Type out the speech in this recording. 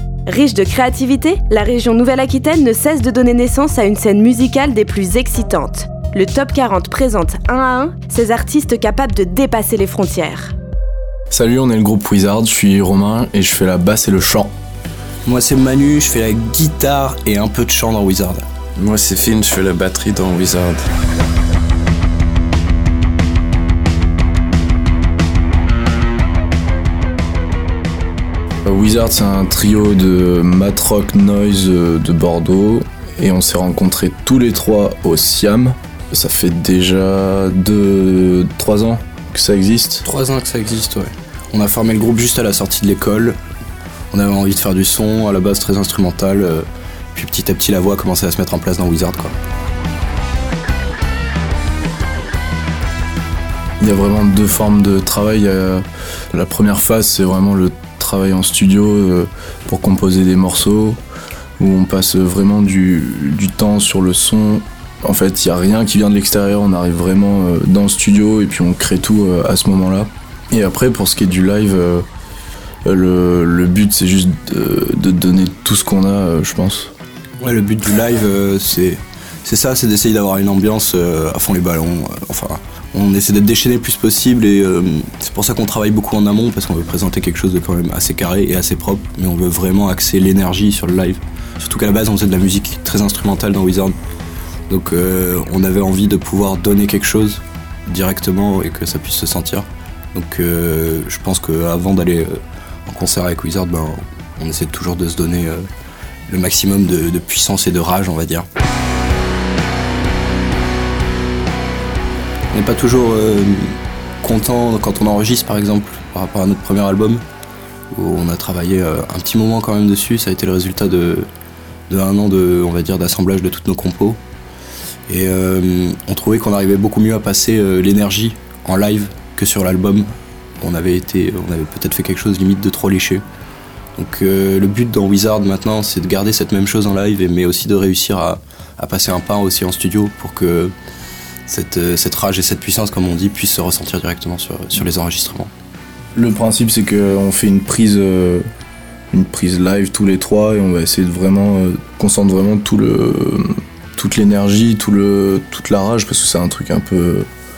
Riche de créativité, la région Nouvelle-Aquitaine ne cesse de donner naissance à une scène musicale des plus excitantes. Le Top 40 présente un à un ces artistes capables de dépasser les frontières. Salut, on est le groupe Wizard, je suis Romain et je fais la basse et le chant. Moi c'est Manu, je fais la guitare et un peu de chant dans Wizard. Moi c'est Finn, je fais la batterie dans Wizard. Wizard, c'est un trio de matrock noise de Bordeaux et on s'est rencontrés tous les trois au Siam. Ça fait déjà 2-3 ans que ça existe. 3 ans que ça existe, ouais. On a formé le groupe juste à la sortie de l'école. On avait envie de faire du son, à la base très instrumental. euh, Puis petit à petit, la voix a commencé à se mettre en place dans Wizard, quoi. Il y a vraiment deux formes de travail. La première phase, c'est vraiment le travail en studio euh, pour composer des morceaux, où on passe vraiment du, du temps sur le son. En fait, il n'y a rien qui vient de l'extérieur, on arrive vraiment euh, dans le studio et puis on crée tout euh, à ce moment-là. Et après, pour ce qui est du live, le, le but c'est juste de, de donner tout ce qu'on a, je pense. Ouais, le but du live, c'est c'est ça, c'est d'essayer d'avoir une ambiance euh, à fond les ballons. euh, enfin, on essaie d'être déchaîné le plus possible et euh, c'est pour ça qu'on travaille beaucoup en amont parce qu'on veut présenter quelque chose de quand même assez carré et assez propre, mais on veut vraiment axer l'énergie sur le live. Surtout qu'à la base, on faisait de la musique très instrumentale dans Wizard, donc on avait envie de pouvoir donner quelque chose directement et que ça puisse se sentir. Donc je pense qu'avant d'aller en concert avec Wizard, ben, on essaie toujours de se donner le maximum de puissance et de rage, on va dire. On n'est pas toujours euh, content quand on enregistre, par exemple, par rapport à notre premier album, où on a travaillé euh, un petit moment quand même dessus. Ça a été le résultat de, un an de, on va dire, d'assemblage de toutes nos compos. Et euh, on trouvait qu'on arrivait beaucoup mieux à passer l'énergie en live que sur l'album. On avait été, on avait peut-être fait quelque chose limite de trop léché. Donc le but dans Wizard maintenant, c'est de garder cette même chose en live, mais aussi de réussir à, à passer un pas aussi en studio pour que cette, euh, cette rage et cette puissance, comme on dit, puissent se ressentir directement sur, sur les enregistrements. Le principe, c'est qu'on fait une prise, euh, une prise live tous les trois et on va essayer de vraiment euh, concentre vraiment tout le, toute l'énergie, tout le, toute la rage parce que c'est un truc un peu,